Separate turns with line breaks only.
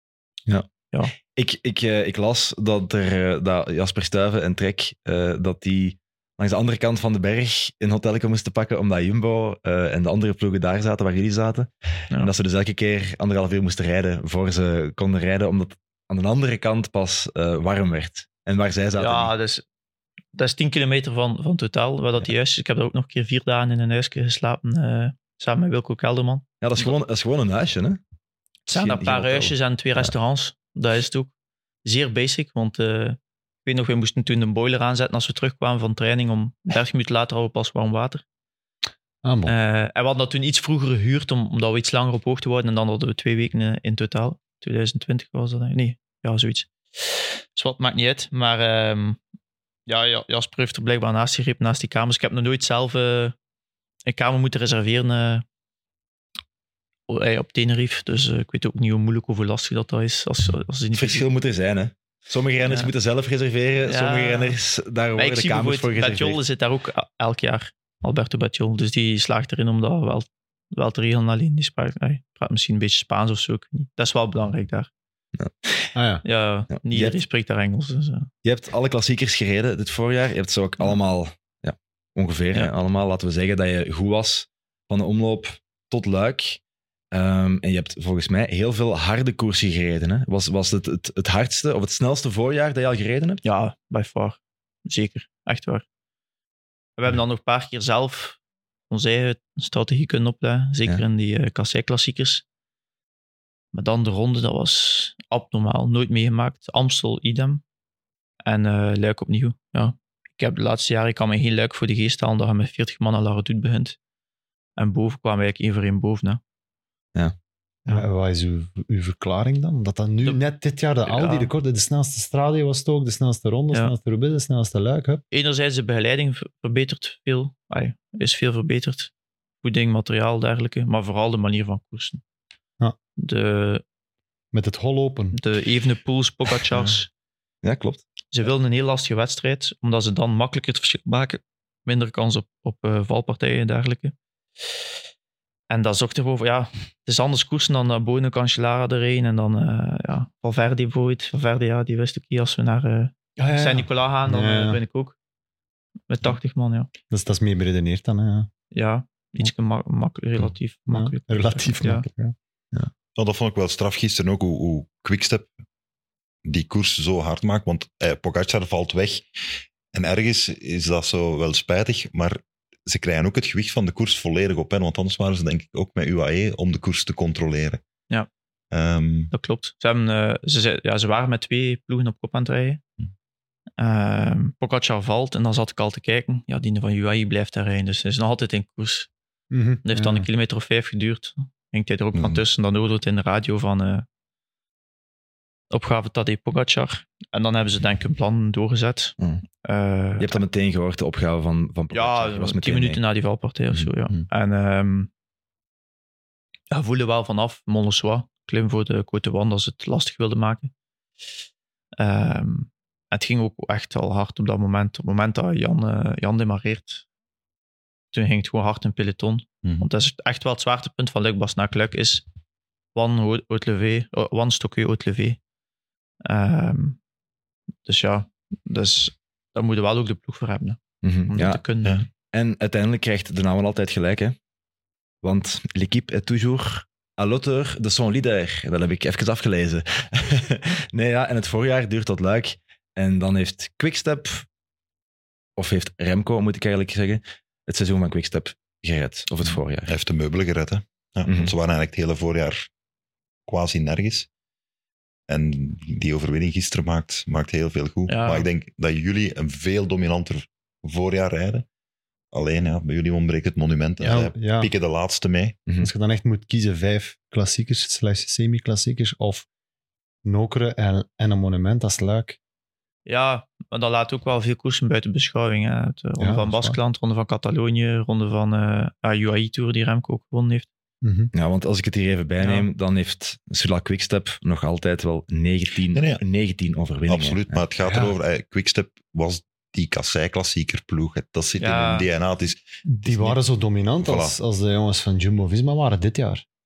Ik, ik, eh, ik las dat, er, eh, dat Jasper Stuyven en Trek eh, dat die langs de andere kant van de berg een hotelje moesten pakken omdat Jumbo eh, en de andere ploegen daar zaten waar jullie zaten.
Ja.
En dat ze dus elke keer anderhalf uur moesten rijden voor ze konden rijden, omdat aan de andere kant pas eh, warm werd. En waar zij zaten
ja,
niet.
is, dat is 10 kilometer van, van hotel, waar dat huis is. Ik heb er ook nog een keer vier dagen in een huisje geslapen, eh, samen met Wilco Kelderman.
Ja, dat is gewoon, dat is gewoon een huisje, hè?
Het zijn een paar huisjes en twee
Ja.
restaurants. Dat is het ook. Zeer basic, want eh, ik weet nog, we moesten toen een boiler aanzetten als we terugkwamen van training. Om 30 minuten later hadden we pas warm water.
Ah, bon.
Eh, en we hadden dat toen iets vroeger gehuurd, om, omdat we iets langer op hoogte wouden. En dan hadden we twee weken in totaal. 2020 was dat, nee, ja, zoiets. Dus wat maakt niet uit. Maar ehm, ja, ja, Jasper heeft er blijkbaar naast gegrepen, naast die kamers. Ik heb nog nooit zelf eh, een kamer moeten reserveren eh, op Tenerife. Dus ik weet ook niet hoe moeilijk of hoe lastig dat, dat is. Als, als niet
Het verschil moet er zijn, hè? Sommige renners
Ja.
moeten zelf reserveren,
Ja.
sommige renners, daar worden
ik
de kamers voor gereserveerd.
Batjol zit daar ook a- elk jaar. Alberto Batjol. Dus die slaagt erin om dat wel, wel te regelen alleen. Die hij praat misschien een beetje Spaans of zo. Dat is wel belangrijk daar.
Ah, ja.
Ja,
Ja,
niet
je
iedereen spreekt daar Engels. Dus, eh.
Je hebt alle klassiekers gereden dit voorjaar. Je hebt ze ook allemaal, ja, ongeveer, hè, allemaal, laten we zeggen dat je goed was van de omloop tot Luik. Ehm, en je hebt volgens mij heel veel harde koersen gereden. Hè? Was, was het, het het hardste of het snelste voorjaar dat je al gereden hebt?
ja, by far. Zeker. Echt waar. We hebben dan nog een paar keer zelf onze eigen strategie kunnen opleggen. Zeker in die uh, kassei-klassiekers. Maar dan de ronde, dat was abnormaal. Nooit meegemaakt. Amstel, idem. En eh Luik opnieuw. Ja. Ik heb de laatste jaren, ik kan me geen luik voor de geest halen dat je met 40 man aan La Redoute begint. En boven kwamen we eigenlijk één voor één boven. Hè.
Ja. Wat is uw, uw verklaring dan? Dat dat nu net dit jaar de al die
Ja.
records, de snelste stradio was het ook, de snelste ronde, de
Ja.
snelste Roubaix, de snelste luik. Hup.
Enerzijds de begeleiding ver- verbetert veel, is veel verbeterd. Voeding, materiaal, dergelijke. Maar vooral de manier van koersen.
Ja.
De,
Met het hol open.
de Evenepoels, Pogacars.
Ja, klopt.
Ze wilden een heel lastige wedstrijd, omdat ze dan makkelijker het verschil maken. Minder kans op, op eh, valpartijen en dergelijke. En dat zorgt ervoor, ja, het is anders koersen dan Bono Cancellara erheen. En dan, eh ja, Valverde bijvoorbeeld. Valverde, ja, die wist ook niet als we naar eh
Ja, ja, ja.
Saint-Nicolas gaan, dan
Ja, ja.
ben ik ook. Met 80 man, ja.
Dus dat is meer beredeneerd dan. hè, Ja.
Ja, iets ma mak- relatief makkelijk.
Ja, relatief
Ja.
makkelijk. Ja.
Nou, dat vond ik wel straf gisteren ook, hoe, hoe Quickstep die koers zo hard maakt. Want eh, Pogacar valt weg. En ergens is dat zo wel spijtig, maar ze krijgen ook het gewicht van de koers volledig op hen. Want anders waren ze denk ik ook met UAE om de koers te controleren.
Ja.
Ehm,
Dat klopt. Ze, hebben, eh, ze, ja, ze waren met twee ploegen op kop aan het rijden. Pogacar valt en dan zat ik al te kijken. Ja, die van UAE blijft daar rijden, dus hij is nog altijd in koers.
Mhm.
Het heeft dan
Ja.
een kilometer of vijf geduurd. Ging hij er ook van
Mhm.
tussen. Dan hoorde het in de radio van eh opgave Tadej Pogacar. En dan hebben ze denk ik een plan doorgezet.
Mhm.
Eh,
Je hebt dat meteen gehoord, de opgave van, van Pogacar.
Ja,
was
tien minuten
mee.
na die valpartij of zo, ja.
Mhm.
En ehm ja, voelde wel vanaf Mollesois, klim voor de Côte Wand als ze het lastig wilden maken. Ehm, het ging ook echt al hard op dat moment. Op het moment dat Jan, eh, Jan demareert, toen ging het gewoon hard in peloton.
Mhm.
Want dat is echt wel het zwaartepunt van Luc Basnac. Luc is Wan Haute-Levé, Wan Stokke Haute-Levé. Dus ja, dus, daar moeten we wel ook de ploeg voor hebben. hè,
Mhm,
om dat
ja.
te kunnen.
ja.
En uiteindelijk krijgt de naam wel altijd gelijk, hè. Want l'équipe est toujours à l'auteur de son leader. Dat heb ik even afgelezen. nee, ja, en het voorjaar duurt tot luik. En dan heeft Quickstep, of heeft Remco, moet ik eigenlijk zeggen, het seizoen van Quickstep gered. Of het voorjaar.
hij heeft de meubelen gered. Hè? Ja,
Mhm.
want Ze waren eigenlijk het hele voorjaar quasi nergens. En die overwinning gisteren maakt, maakt heel veel goed.
Ja.
Maar ik denk dat jullie een veel dominanter voorjaar rijden. Alleen, ja, bij jullie ontbreekt het monument. En
Ja,
zij
ja.
pikken de laatste mee.
Als je dan echt moet kiezen, vijf klassiekers slash semi-klassiekers of Nokere en, en een monument als Luik.
Ja, maar dat laat ook wel veel koersen buiten beschouwing. Hè. De ronde
Ja,
van Baskeland, ronde van Catalonië, ronde van eh ah, UAE Tour die Remco ook gewonnen heeft.
Mhm.
Ja, want als ik het hier even bijneem, dan heeft Sula Quickstep nog altijd wel 19,
Nee, nee.
19 overwinningen.
Absoluut. Maar het gaat
Ja.
erover. eh, Quickstep was die kassei-klassieker ploeg. Dat zit
Ja.
in hun DNA. Het is,
Die
is
waren zo dominant als, als de jongens van Jumbo-Visma waren dit jaar.